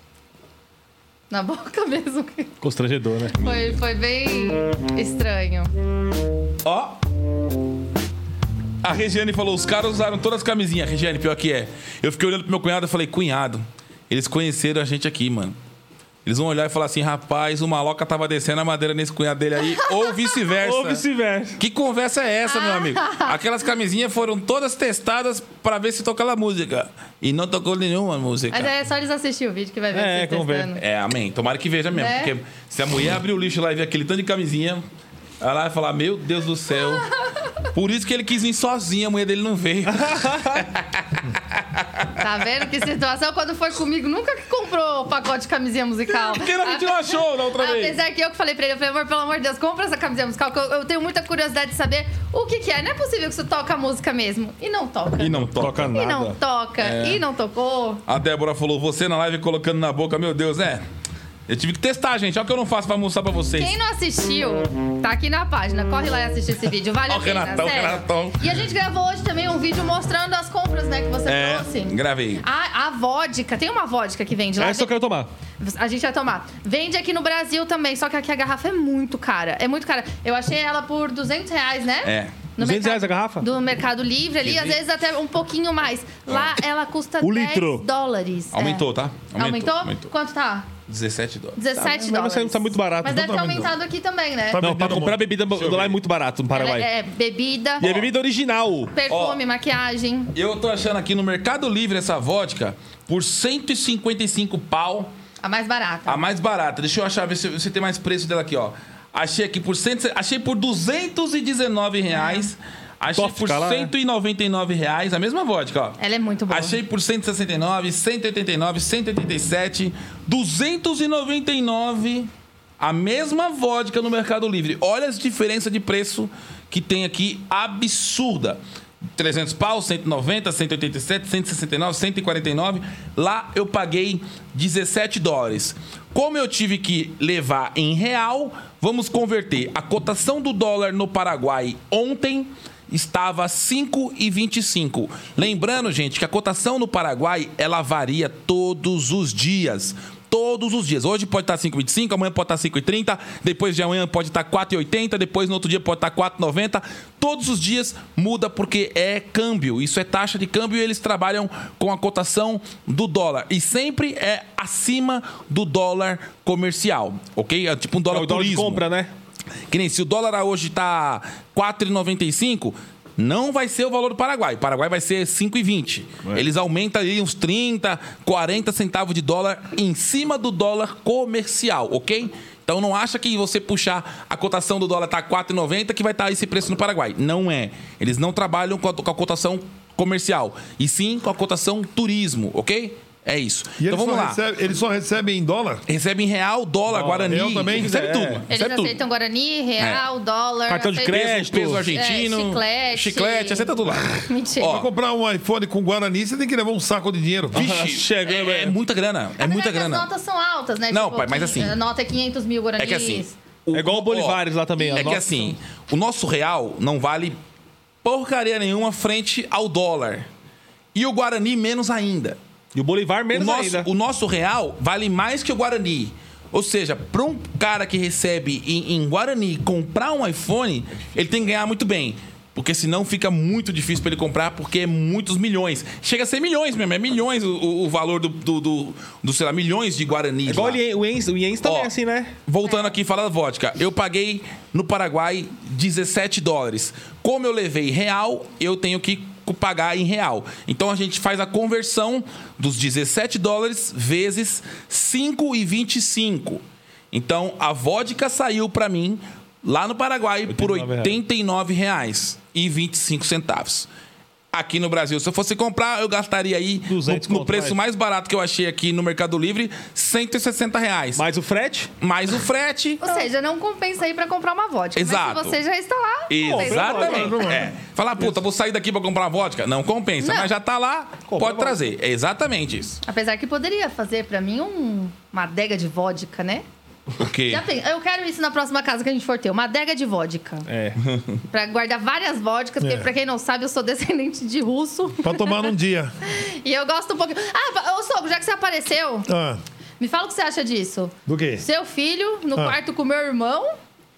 Na boca mesmo. Constrangedor, né? Foi, foi bem estranho. Ó. A Regiane falou: os caras usaram todas as camisinhas. Regiane, pior que é. Eu fiquei olhando pro meu cunhado e falei: cunhado, eles conheceram a gente aqui, mano. Eles vão olhar e falar assim: rapaz, o maloca tava descendo a madeira nesse cunhado dele aí, ou vice-versa. Ou vice-versa. Que conversa é essa, meu amigo? Aquelas camisinhas foram todas testadas pra ver se tocava a música. E não tocou nenhuma música. Mas é só eles assistirem o vídeo que vai ver É, vamos ver. É, amém. Tomara que veja mesmo. Né? Porque se a mulher abrir o lixo lá e ver aquele tanto de camisinha, ela vai falar: Meu Deus do céu. Por isso que ele quis vir sozinho, a mulher dele não veio. Tá vendo que situação? Quando foi comigo, nunca que comprou o pacote de camisinha musical. Porque a gente não achou na outra vez. Apesar que eu que falei pra ele, eu falei, amor, pelo amor de Deus, compra essa camisinha musical, que eu, eu tenho muita curiosidade de saber o que que é. Não é possível que você toca a música mesmo. E não toca. E não toca. Toca E não nada. toca. É. E não tocou. A Débora falou: Você na live colocando na boca, meu Deus, é. Eu tive que testar, gente. Olha o que eu não faço pra mostrar pra vocês. Quem não assistiu, tá aqui na página. Corre lá e assiste esse vídeo. Vale Ó a o pena, Renatão, sério. Renatão. E a gente gravou hoje também um vídeo mostrando as compras, né, que você É, trouxe. gravei. A, a vodka, tem uma vodka que vende lá. Essa eu quero tomar. A gente vai tomar. Vende aqui no Brasil também, só que aqui a garrafa é muito cara. É muito cara. Eu achei ela por 200 reais, né? É. No 200 reais a garrafa? Do Mercado Livre ali, às vezes até um pouquinho mais. Lá ela custa O 10 litro. dólares. é. Aumentou, tá? Aumentou? Aumentou. Quanto tá? 17 dólares. 17 Mas dólares. você tá muito barato. Mas Não deve ter tá aumentado aqui também, né? Tá Não, pra comprar bebida lá é muito barato no Paraguai. Ela é bebida, E é bebida original. perfume, maquiagem. Eu tô achando aqui no Mercado Livre essa vodka por 155 pau. A mais barata. A mais barata. Deixa eu achar, ver se você tem mais preço dela aqui, ó. Achei aqui por 100, achei por 219 reais. Achei Tófica por lá, né? 199 reais. A mesma vodka, ó. Ela é muito boa. Achei por 169, 189, 187, 299 a mesma vodka no Mercado Livre. Olha as diferenças de preço que tem aqui absurda. 300 pau, 190, 187, 169, 149. Lá eu paguei 17 dólares. Como eu tive que levar em real, vamos converter. A cotação do dólar no Paraguai ontem estava 5,25. Lembrando, gente, que a cotação no Paraguai ela varia todos os dias. Todos os dias. Hoje pode estar 5,25, amanhã pode estar 5,30, depois de amanhã pode estar 4,80, depois no outro dia pode estar 4,90. Todos os dias muda porque é câmbio. Isso é taxa de câmbio e eles trabalham com a cotação do dólar. E sempre é acima do dólar comercial, ok? É tipo um É dólar o dólar de turismo. compra, né? Que nem se o dólar hoje tá 4,95, não vai ser o valor do Paraguai. O Paraguai vai ser 5,20. Eles aumentam aí uns 30, 40 centavos de dólar em cima do dólar comercial, ok? Então não acha que você puxar a cotação do dólar tá 4,90 que vai estar esse preço no Paraguai. Não é. Eles não trabalham com a, com a cotação comercial, e sim com a cotação turismo, ok? É isso. E então vamos lá. recebem, eles só recebem em dólar? Recebe em real, dólar, Guarani. real também? Recebe É. tudo. Eles recebe tudo. aceitam Guarani, Real, dólar. Cartão de aceitam- crédito. Peso, argentino. É, chiclete. Chiclete, aceita tudo lá. Mentira. Ó, Pra comprar um iPhone com Guarani, você tem que levar um saco de dinheiro. Vixe, Chega, é, né? é muita grana. É muita que As grana. notas são altas, né? Não, Tipo, pai, mas assim- A nota é 500 mil Guaranis. É que assim. É igual o Bolivares lá também, ó. É que assim, o nosso real não vale porcaria nenhuma frente ao dólar. E o Guarani menos ainda. E o Bolivar O menos nosso, ainda. o nosso real vale mais que o Guarani. Ou seja, para um cara que recebe em, em Guarani comprar um iPhone, ele tem que ganhar muito bem. Porque senão fica muito difícil para ele comprar, porque é muitos milhões. Chega a ser milhões mesmo, é milhões o, o- o valor do, do, do, do, sei lá, milhões de Guarani. É igual o Ien- o Iens, o Iens também Ó, é assim, né? Voltando aqui, falar da vodka. Eu paguei no Paraguai 17 dólares. Como eu levei real, eu tenho que pagar em real. Então a gente faz a conversão dos 17 dólares vezes 5,25. Então a vodka saiu para mim lá no Paraguai por 89 reais. 89 reais e 25 centavos. Aqui no Brasil, se eu fosse comprar, eu gastaria aí 200 no, no preço mais. mais barato que eu achei aqui no Mercado Livre, 160 reais Mas o frete? mais o frete. Ou seja, não compensa ir pra comprar uma vodka. Exato. Mas se você já está lá, Exatamente. É. Falar, puta, vou sair daqui pra comprar uma vodka. Não compensa, Não. mas já tá lá, pode trazer. É exatamente isso. Apesar que poderia fazer pra mim um- uma adega de vodka, né? Porque Já tem. Eu quero isso na próxima casa que a gente for ter. Uma adega de vodka. É. Pra guardar várias vodkas, porque É. pra quem não sabe, eu sou descendente de russo. Pra tomar num dia. E eu gosto um pouquinho. Ah, ô Sogro, já que você apareceu, Ah, me fala o que você acha disso. do quê? Seu filho no Ah. quarto com meu irmão